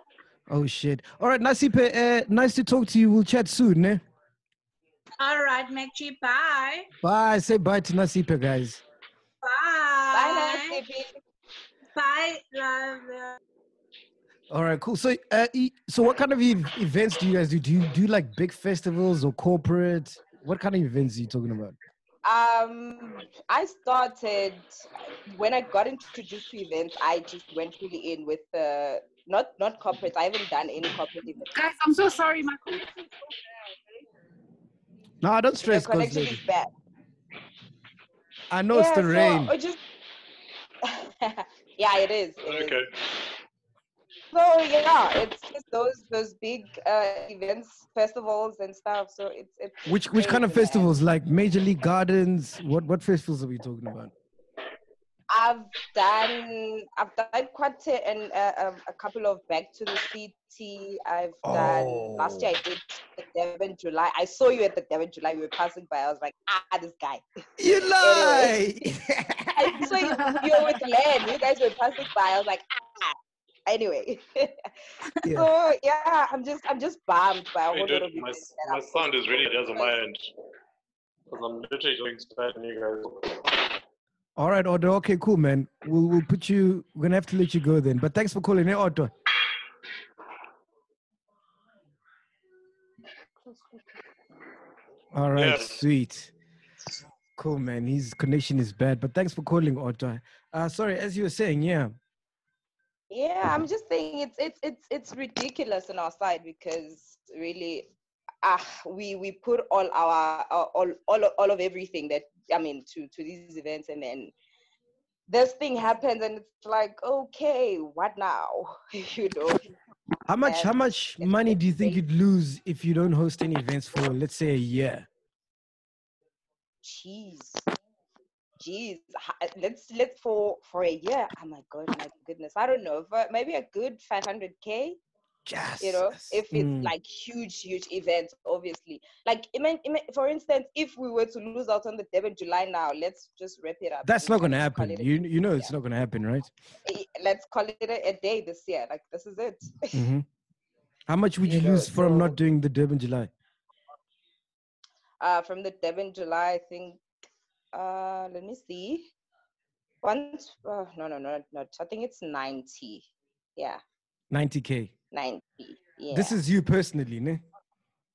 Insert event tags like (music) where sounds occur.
Oh, shit. All right, Nasipe, uh, nice to talk to you. We'll chat soon. Eh? All right, Maggie, bye. Bye. Say bye to Nasipe, guys. Bye. Bye, Nancy. Bye, love. All right, cool. So, uh, e- so what kind of e- events do you guys do? Do you do like big festivals or corporate? What kind of events are you talking about? Um, I started when I got introduced to events. I just went really in with uh, not not corporate. I haven't done any corporate events. Guys, I'm so sorry. My connection is No, don't The stress. Cause connection is bad. I know it's the so rain. I just yeah, it is. it is. Okay. So yeah, it's just those those big uh, events, festivals and stuff. So it's it's Which which kind of crazy, man. festivals? Like Major League Gardens? What what festivals are we talking about? I've done I've done quite a, and uh, um, a couple of back to the city. I've done last year. I did the Devon July. I saw you at the Devon July. We were passing by. I was like, ah, this guy. (laughs) You lie. I saw you. broken. You were with Len. You guys were passing by. I was like, ah. Anyway, (laughs) (laughs) Yeah. so yeah, I'm just I'm just bummed by a Hey, whole lot of dude, my, people. s- my sound is really does on my end. 'Cause I'm literally doing bad and you guys. All right, Otto. Okay, cool, man. We'll we'll put you. We're gonna have to let you go then. But thanks for calling, eh, Otto. All right, Yeah. sweet. Cool, man. His connection is bad, but thanks for calling, Otto. Uh, sorry, as you were saying, yeah. Yeah, I'm just saying it's it's it's it's ridiculous on our side because really, ah, we we put all our uh, all all all of everything that I mean to to these events and then this thing happens and it's like okay, what now? (laughs) you know? How much how Um, much money do you think you'd lose if you don't host any events for let's say a year? Jeez, jeez. ha- Let's let's for for a year. Oh my god, my goodness. I don't know, but maybe a good 500k. Yes. you know if it's Mm. like huge huge events obviously like ima- ima- for instance if we were to lose out on the Durban july now let's just wrap it up That's and not gonna just call happen. it a- You you know it's not gonna happen, right? eh, let's call it a, a day this year like this is it hmm How much would you You know, lose from not doing the Durban July? uh from the Durban july i think uh let me see once uh, no no no not i think it's 90 yeah 90k. 90 yeah This is you personally, ne?